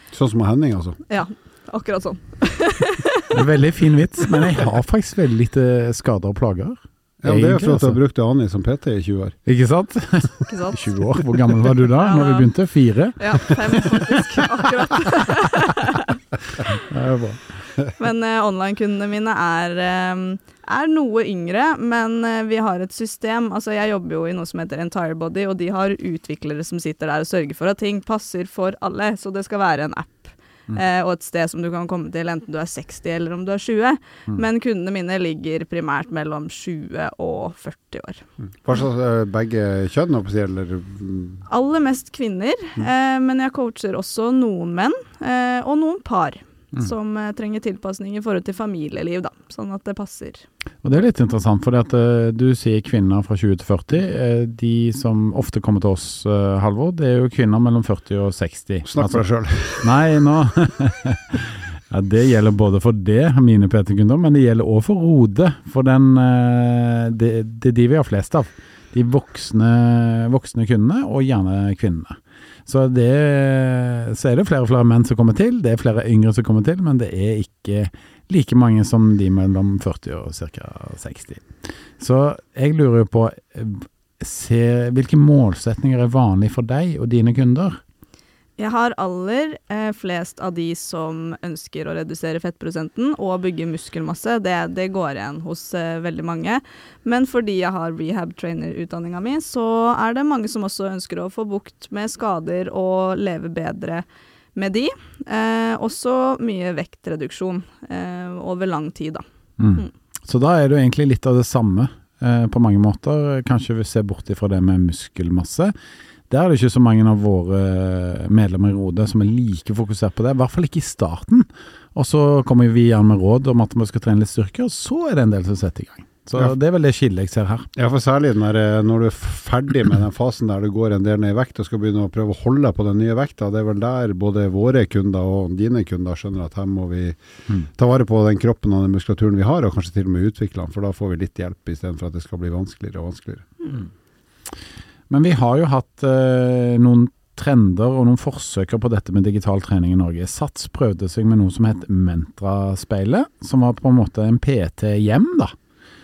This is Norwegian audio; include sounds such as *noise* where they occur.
Sånn som Henning, altså? Ja, akkurat sånn. *laughs* veldig fin vits, men jeg har faktisk veldig lite skader og plager. Ja, Det er jo for at du har brukt Ani som PT i 20 år. Ikke sant? Ikke sant? *laughs* 20 år, Hvor gammel var du da ja, når vi begynte? Fire? Ja, fem faktisk. Akkurat. *laughs* det er bra. Men uh, online-kundene mine er, um, er, noe yngre, men uh, vi har et system. Altså, jeg jobber jo i noe som heter Entire Body, og de har utviklere som sitter der og sørger for at ting passer for alle. Så det skal være en app Mm. Eh, og et sted som du kan komme til enten du er 60 eller om du er 20. Mm. Men kundene mine ligger primært mellom 20 og 40 år. Mm. Hva slags eh, begge kjønn, eller? Aller mest kvinner, mm. eh, men jeg coacher også noen menn, eh, og noen par. Mm. Som uh, trenger tilpasning i forhold til familieliv, da, sånn at det passer. Og Det er litt interessant, for uh, du sier kvinner fra 20 til 40. Uh, de som ofte kommer til oss, Halvor, det er jo kvinner mellom 40 og 60. Snakk for deg sjøl. *laughs* Nei, nå *laughs* Ja, Det gjelder både for det, mine PT-kunder, men det gjelder òg for Rode. For den, det, det er de vi har flest av. De voksne, voksne kundene, og gjerne kvinnene. Så, det, så er det flere og flere menn som kommer til, det er flere yngre som kommer til, men det er ikke like mange som de mellom 40 og ca. 60. Så jeg lurer jo på se, hvilke målsetninger er vanlige for deg og dine kunder? Jeg har aller eh, flest av de som ønsker å redusere fettprosenten og bygge muskelmasse. Det, det går igjen hos eh, veldig mange. Men fordi jeg har rehab trainer-utdanninga mi, så er det mange som også ønsker å få bukt med skader og leve bedre med de. Eh, også mye vektreduksjon eh, over lang tid, da. Mm. Mm. Så da er det jo egentlig litt av det samme eh, på mange måter. Kanskje vi ser bort ifra det med muskelmasse. Der er det ikke så mange av våre medlemmer i Rode som er like fokusert på det, i hvert fall ikke i starten. Og så kommer vi gjerne med råd om at vi skal trene litt styrke, og så er det en del som setter i gang. Så Ja. det er vel det skillet jeg ser her. Ja, for særlig når, eh, når du er ferdig med den fasen der du går en del ned i vekt og skal begynne å prøve å holde på den nye vekta, det er vel der både våre kunder og dine kunder skjønner at her må vi Mm. ta vare på den kroppen og den muskulaturen vi har, og kanskje til og med utvikle den, for da får vi litt hjelp istedenfor at det skal bli vanskeligere og vanskeligere. Men vi har jo hatt eh, noen trender og noen forsøker på dette med digital trening i Norge. Sats prøvde seg med noe som het Mentra-speilet, som var på en måte en PT hjem, da.